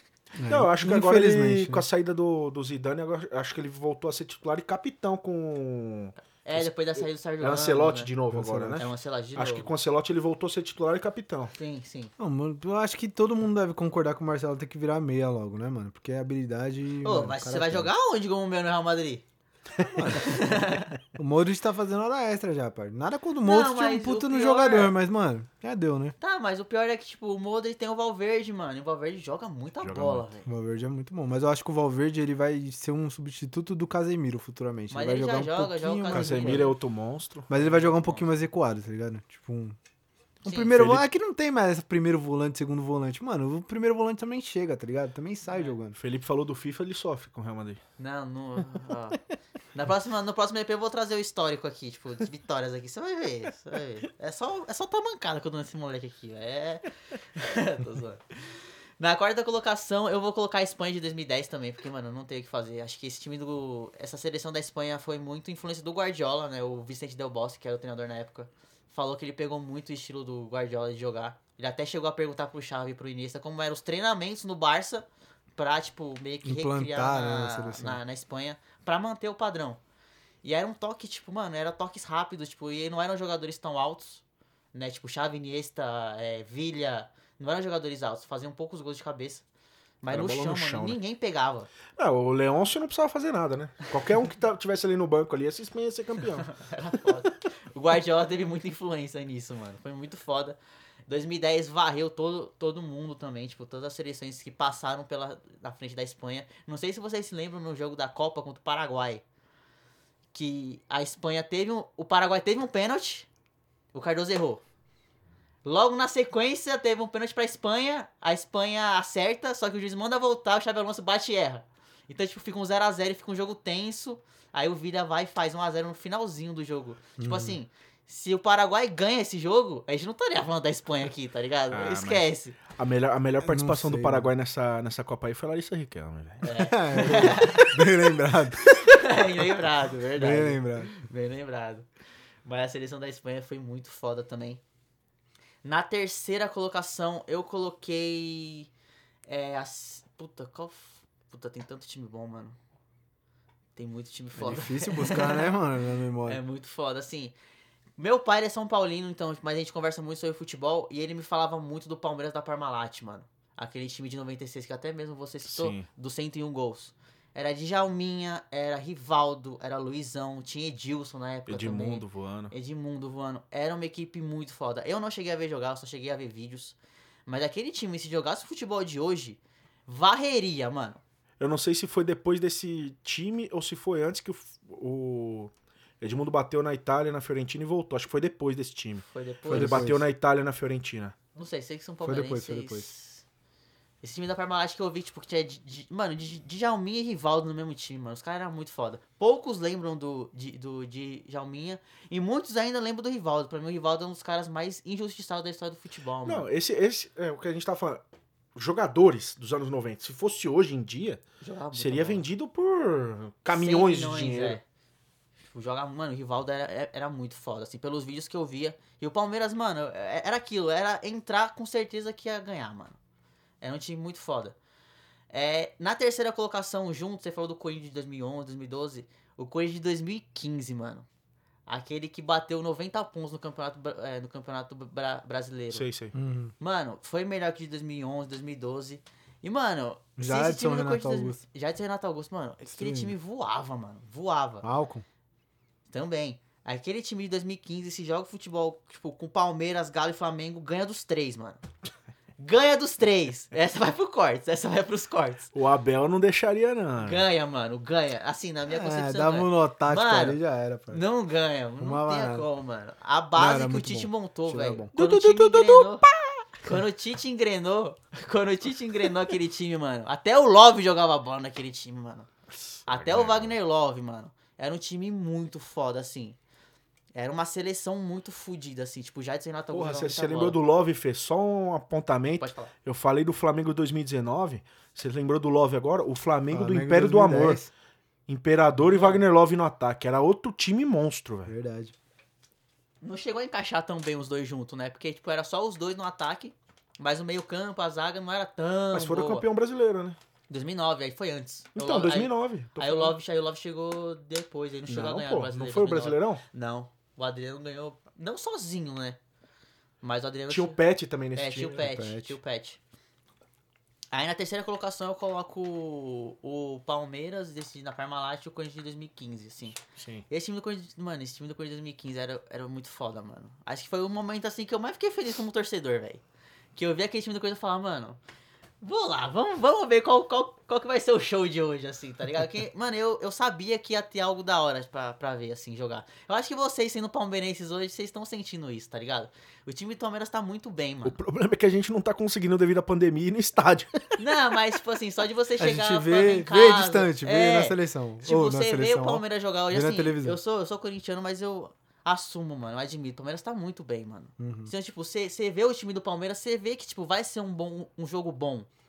É, Não, eu acho que agora ele, infelizmente, com a saída do, do Zidane, agora, acho que ele voltou a ser titular e capitão com É, depois da saída do é Sérgio o Ancelotti né? de novo Ancelotti. agora, né? É o Ancelotti de Acho novo. que com o Ancelotti ele voltou a ser titular e capitão. Sim, sim. Não, mano, eu acho que todo mundo deve concordar que o Marcelo tem que virar meia logo, né, mano? Porque a habilidade. Ô, mano, mas você vai tem. jogar onde como o meu no Real Madrid? O Modric tá fazendo hora extra já, pai. Nada contra o Modric, é um puto o no pior- jogador, mas, mano, já deu, né? Tá, mas o pior é que, tipo, o Modric tem o Valverde, mano. E o Valverde joga muita Joga bola, velho. O Valverde é muito bom. Mas eu acho que o Valverde ele vai ser um substituto do Casemiro futuramente. Mas ele vai ele já jogar um joga, pouquinho joga o. Casemiro. Casemiro é outro monstro. Mas ele vai jogar um pouquinho mais recuado, tá ligado? Tipo um. Um Sim. primeiro Felipe- volante. É que não tem mais esse primeiro volante, segundo volante. Mano, o primeiro volante também chega, tá ligado? Também sai jogando. Felipe falou do FIFA, ele sofre com o Real Madrid. Não, não. ó. Na próxima, no próximo EP eu vou trazer o histórico aqui, tipo, de vitórias aqui. Você vai ver, você vai ver. É só, é só mancada que eu dou nesse moleque aqui. É. Tô zoando. Na quarta colocação, eu vou colocar a Espanha de 2010 também, porque, mano, não tem o que fazer. Acho que esse time do. Essa seleção da Espanha foi muito influência do Guardiola, né? O Vicente Del Bosque, que era o treinador na época. Falou que ele pegou muito o estilo do Guardiola de jogar. Ele até chegou a perguntar pro Xavi e pro Iniesta como eram os treinamentos no Barça pra, tipo, meio que Implantar, recriar né, na seleção. na, na Espanha pra manter o padrão. E era um toque, tipo, mano, era toques rápidos, tipo, e não eram jogadores tão altos, né? Tipo, Xavi, Iniesta, é, Villa, não eram jogadores altos, faziam poucos gols de cabeça. Mas Era no chão, no mano, chão, né? ninguém pegava. Ah, o Leôncio não precisava fazer nada, né? Qualquer um que tá- tivesse ali no banco ali, essa Espanha ia ser campeão. Era foda. O Guardiola teve muita influência nisso, mano. Foi muito foda. 2010 varreu todo, todo mundo também, tipo, todas as seleções que passaram pela na frente da Espanha. Não sei se vocês se lembram no jogo da Copa contra o Paraguai, que a Espanha teve um, o Paraguai teve um pênalti, o Cardoso errou. Logo na sequência teve um pênalti pra Espanha, a Espanha acerta, só que o juiz manda voltar, o Xabi Alonso bate e erra. Então, tipo, fica um 0 a 0 e fica um jogo tenso. Aí o Villa vai e faz 1 a 0 no finalzinho do jogo. Tipo assim, Se o Paraguai ganha esse jogo, a gente não estaria falando da Espanha aqui, tá ligado? Ah, mas- Esquece. A melhor, a melhor participação do Paraguai nessa, nessa Copa aí foi a Larissa Riquelme, velho. É, bem lembrado. Bem lembrado, verdade. Bem lembrado. Bem lembrado. Mas a seleção da Espanha foi muito foda também. Na terceira colocação, eu coloquei. É, as. Puta, qual. Puta, tem tanto time bom, mano. Tem muito time É foda. difícil buscar, né, mano, na memória. É muito foda, assim. Meu pai é São Paulino, então, mas a gente conversa muito sobre futebol e ele me falava muito do Palmeiras da Parmalat, mano. Aquele time de 96 que até mesmo você citou, Sim. dos 101 gols. Era Djalminha, era Rivaldo, era Luizão, tinha Edilson na época também. Edmundo voando. Edmundo voando. Era uma equipe muito foda. Eu não cheguei a ver jogar, eu só cheguei a ver vídeos. Mas aquele time, se jogasse o futebol de hoje, varreria, mano. Eu não sei se foi depois desse time ou se foi antes que o, o Edmundo bateu na Itália, na Fiorentina e voltou. Acho que foi depois desse time. Foi depois. Foi Ele depois. bateu na Itália, na Fiorentina. Não sei, sei que são Foi palmeirenses. depois, foi depois. Esse time da Parmalat que eu vi, tipo, que tinha, mano, de Djalminha e Rivaldo no mesmo time, mano. Os caras eram muito foda. Poucos lembram do, de, do, Djalminha e muitos ainda lembram do Rivaldo. Pra mim, o Rivaldo é um dos caras mais injustiçados da história do futebol, mano. Não, esse, esse é o que a gente tava falando. Jogadores dos anos 90, se fosse hoje em dia, seria bola. vendido por caminhões 100 de milhões, dinheiro. é. Tipo, jogar, mano, o Rivaldo era, era- era muito foda, assim, pelos vídeos que eu via. E o Palmeiras, mano, é- era aquilo, era entrar com certeza que ia ganhar, mano. Era um time muito foda. É, na terceira colocação, junto, você falou do Corinthians de 2011, 2012, o Corinthians de 2015, mano. Aquele que bateu 90 pontos no Campeonato, é, no campeonato Bra- Brasileiro. Sei, sei. Uhum. Mano, foi melhor que de 2011, 2012. E, mano, Já esse time Edson do Renato Corinthians... Augusto. Já de Renato Augusto, mano, aquele time voava, mano. Voava. Malcolm. Também. Aquele time de 2015, se joga futebol, tipo, com Palmeiras, Galo e Flamengo, ganha dos três, mano. Ganha dos três. Essa vai pro cortes, essa vai pros cortes. O Abel não deixaria, não. Ganha, mano, ganha. Assim, na minha É, concepção. dava um ganha. nó tático Mano, ali já era, pai. Não ganha, não Uma tem como, mano. A Não, base era que o Tite bom. montou, velho. Quando. Quando o Tite engrenou. Quando o Tite engrenou aquele time, mano. Até o Love jogava bola naquele time, mano. Até o Wagner Love, mano. Era um time muito foda, assim. Era uma seleção muito fodida, assim. Tipo, já de Renato Porra, Augusto você lembrou do. Love, Fê? Só um apontamento. Pode falar. Eu falei do Flamengo 2019. Você lembrou do Love agora? O Flamengo, do Flamengo Império do Amor. 2010. Imperador e Wagner Love no ataque. Era outro time monstro, velho. Verdade. Não chegou a encaixar tão bem os dois juntos, né? Porque, tipo, era só os dois no ataque. Mas o meio-campo, a zaga não era tão. Mas foram boa. campeão brasileiro, né? 2009, aí foi antes. Então, Love- aí- 2009. tô Aí, o. Love, aí o Love chegou depois, ele não chegou a Não, ganhar pô, o brasileiro. não foi o 2009. Brasileirão? Não, o Adriano ganhou, não sozinho, né? Mas o Adriano Tinha o Pet também nesse É, tinha time. o né? Pet, Pet. tinha o Pet. Aí na terceira colocação eu coloco o, o Palmeiras desse, na Parmalat e o Corinthians de 2015, assim. Sim. Esse time do Corinthians, mano, esse time do Corinthians de 2015 era, era muito foda, mano. Acho que foi o momento, assim, que eu mais fiquei feliz como torcedor, velho. Que eu vi aquele time do Corinthians e falar, mano, vou lá, vamos, vamos ver qual, qual, qual que vai ser o show de hoje, assim, tá ligado? Que, mano, eu, eu sabia que ia ter algo da hora pra, pra ver, assim, jogar. Eu acho que vocês, sendo palmeirenses hoje, vocês estão sentindo isso, tá ligado? O time do Palmeiras tá muito bem, O mano. problema é que a gente não tá conseguindo devido à pandemia ir no estádio. Não, mas, tipo assim, só de você A chegar gente falando vê, em vê casa, distante, vê é, na seleção. Tipo, você vê seleção, o ó. Palmeiras jogar hoje, vê assim, eu sou, eu sou corintiano, mas eu assumo, mano, admito. O Palmeiras tá muito bem, mano. Uhum. Então, tipo, você vê o time do Palmeiras, você vê que, tipo, vai ser um, bom, um jogo bom.